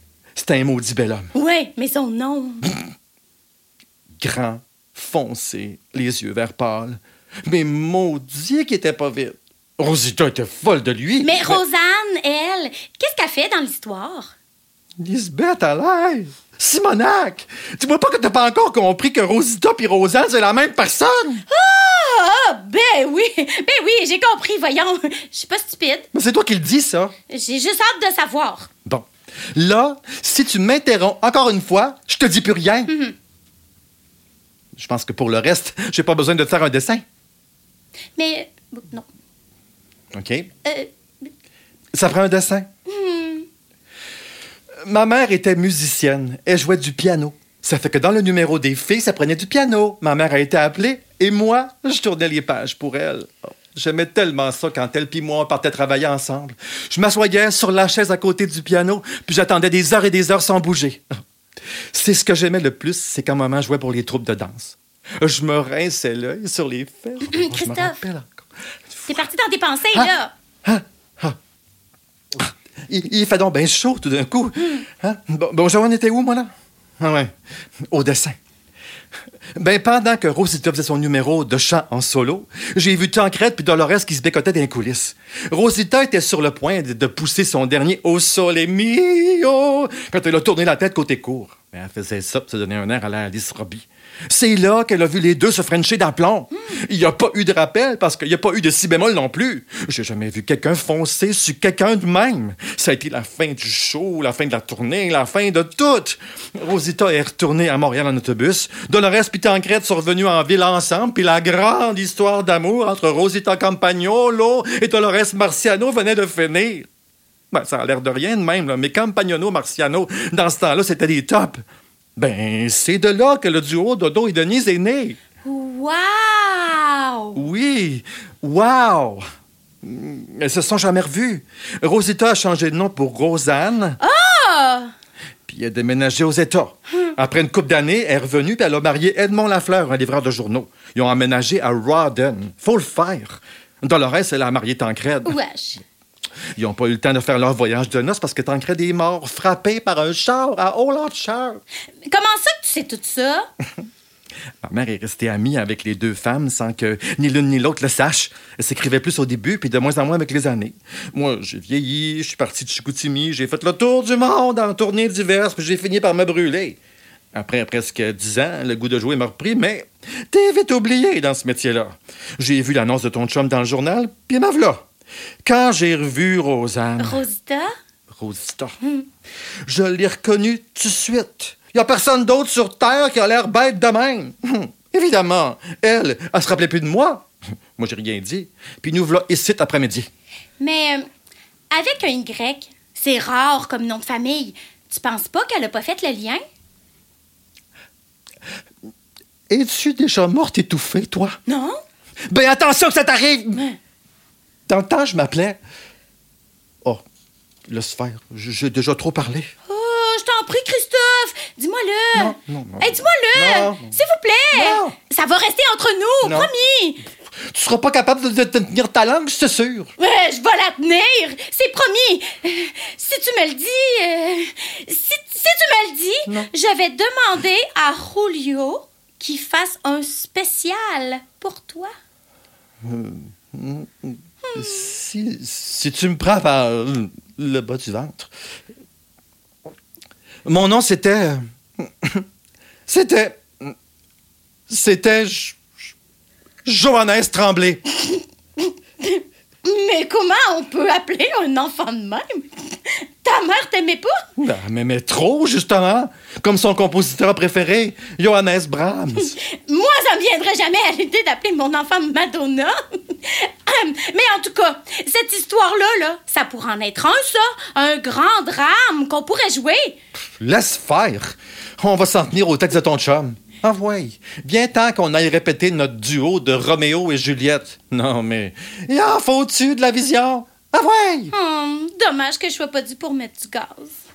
c'était un maudit bel homme. Ouais, mais son nom. Grand, foncé, les yeux vert pâle. Mais maudit qu'il était pas vite. Rosita était folle de lui. Mais Rosanne, elle, qu'est-ce qu'elle fait dans l'histoire? Lisbeth, à l'aise. Simonac, tu vois pas que t'as pas encore compris que Rosita puis Rosanne, c'est la même personne? Ah, ben oui! Ben oui, j'ai compris, voyons. Je suis pas stupide. Mais c'est toi qui le dis, ça. J'ai juste hâte de savoir. Bon. Là, si tu m'interromps encore une fois, je te dis plus rien. Je pense que pour le reste, j'ai pas besoin de te faire un dessin. Mais, euh, non. OK? Euh, Ça prend un dessin. Ma mère était musicienne. Elle jouait du piano. Ça fait que dans le numéro des filles, ça prenait du piano. Ma mère a été appelée et moi, je tournais les pages pour elle. Oh, J'aimais tellement ça quand elle puis moi, on partait travailler ensemble. Je m'assoyais sur la chaise à côté du piano, puis j'attendais des heures et des heures sans bouger. C'est ce que j'aimais le plus, c'est quand maman jouait pour les troupes de danse. Je me rinçais l'œil sur les fesses. Oh, je me Christophe. rappelle encore. t'es parti dans tes pensées, Ah. là. Il, il fait donc bien chaud tout d'un coup. Hein? Bon, bonjour, on était où, moi, là? Ah ouais, au dessin. Ben, pendant que Rosita faisait son numéro de chant en solo, j'ai vu Tancred puis Dolores qui se bécotaient dans les coulisses. Rosita était sur le point de, de pousser son dernier Au sole mio quand elle a tourné la tête côté court. Mais elle faisait ça pour se donner un air à la Alice Robbie. C'est là qu'elle a vu les deux se frencher dans plomb. Il n'y a pas eu de rappel parce qu'il n'y a pas eu de si bémol non plus. J'ai jamais vu quelqu'un foncer sur quelqu'un de même. Ça a été la fin du show, la fin de la tournée, la fin de tout. Rosita est retournée à Montréal en autobus. Dolores puis Tancred sont revenus en ville ensemble. Puis la grande histoire d'amour entre Rosita Campagnolo et Dolores Marciano venait de finir. Ben, ça a l'air de rien de même, là, mais Campagnolo Marciano, dans ce temps-là, c'était des tops. Ben, c'est de là que le duo Dodo et Denise est né. Wow! Oui, wow! Mm, Elles se sont jamais revues. Rosita a changé de nom pour Rosanne, Ah! puis elle a déménagé aux États. Après une couple d'années, elle est revenue, puis elle a marié Edmond Lafleur, un livreur de journaux. Ils ont emménagé à Rawdon. Faut le faire. Dolores, elle a marié Tancred. Wesh! Ils n'ont pas eu le temps de faire leur voyage de noces parce que Tancred est mort, frappé par un char à Old Comment ça que tu sais tout ça? Ma mère est restée amie avec les deux femmes sans que ni l'une ni l'autre le sache. Elle s'écrivait plus au début, puis de moins en moins avec les années. Moi, j'ai vieilli, je suis parti de Chicoutimi, j'ai fait le tour du monde en tournées diverses, puis j'ai fini par me brûler. Après presque dix ans, le goût de jouer m'a repris, mais t'es vite oublié dans ce métier-là. J'ai vu l'annonce de ton chum dans le journal, puis ma v'là. Quand j'ai revu Rosanne... Rosita? Rosita. Je l'ai reconnue tout de suite. Il n'y a personne d'autre sur Terre qui a l'air bête de même. Hum, Évidemment, elle, elle se rappelait plus de moi. Moi, j'ai rien dit. Puis nous voilà ici cet après-midi. Mais euh, avec un Y, c'est rare comme nom de famille. Tu penses pas qu'elle a pas fait le lien? Es-tu déjà morte étouffée, toi? Non? Ben attention que ça t'arrive! Dans le temps, je m'appelais. Oh, le sphère, j- j'ai déjà trop parlé. Oh, je t'en prie, Christophe! Dis-moi-le! Non, non, non. Hey, Non, dis-moi-le! non. S'il vous plaît! Non. Ça va rester entre nous, Non. promis! Tu seras pas capable de, de tenir ta langue, c'est sûr. Ouais, Euh, je vais la tenir! C'est promis! Euh, Si tu me le dis... euh, si, si tu me le dis, je vais demander à Julio qu'il fasse un spécial pour toi. Si, si tu me prends par euh, le bas du ventre. Mon nom, c'était. C'était. C'était. J- J- Johannes Tremblay. Mais comment on peut appeler un enfant de même? Ta mère t'aimait pas? Ben, mais, mais trop, justement. Comme son compositeur préféré, Johannes Brahms. Moi, ça ne viendrait jamais à l'idée d'appeler mon enfant Madonna. Hum, Mais en tout cas, cette histoire-là, là, ça pourrait en être un, ça. Un grand drame qu'on pourrait jouer. Laisse faire. On va s'en tenir au texte de ton chum. Ah ouais. Bien temps qu'on aille répéter notre duo de Roméo et Juliette. Non, mais. Y en faut-tu de la vision? Ah ouais! Hum, dommage que je sois pas due pour mettre du gaz.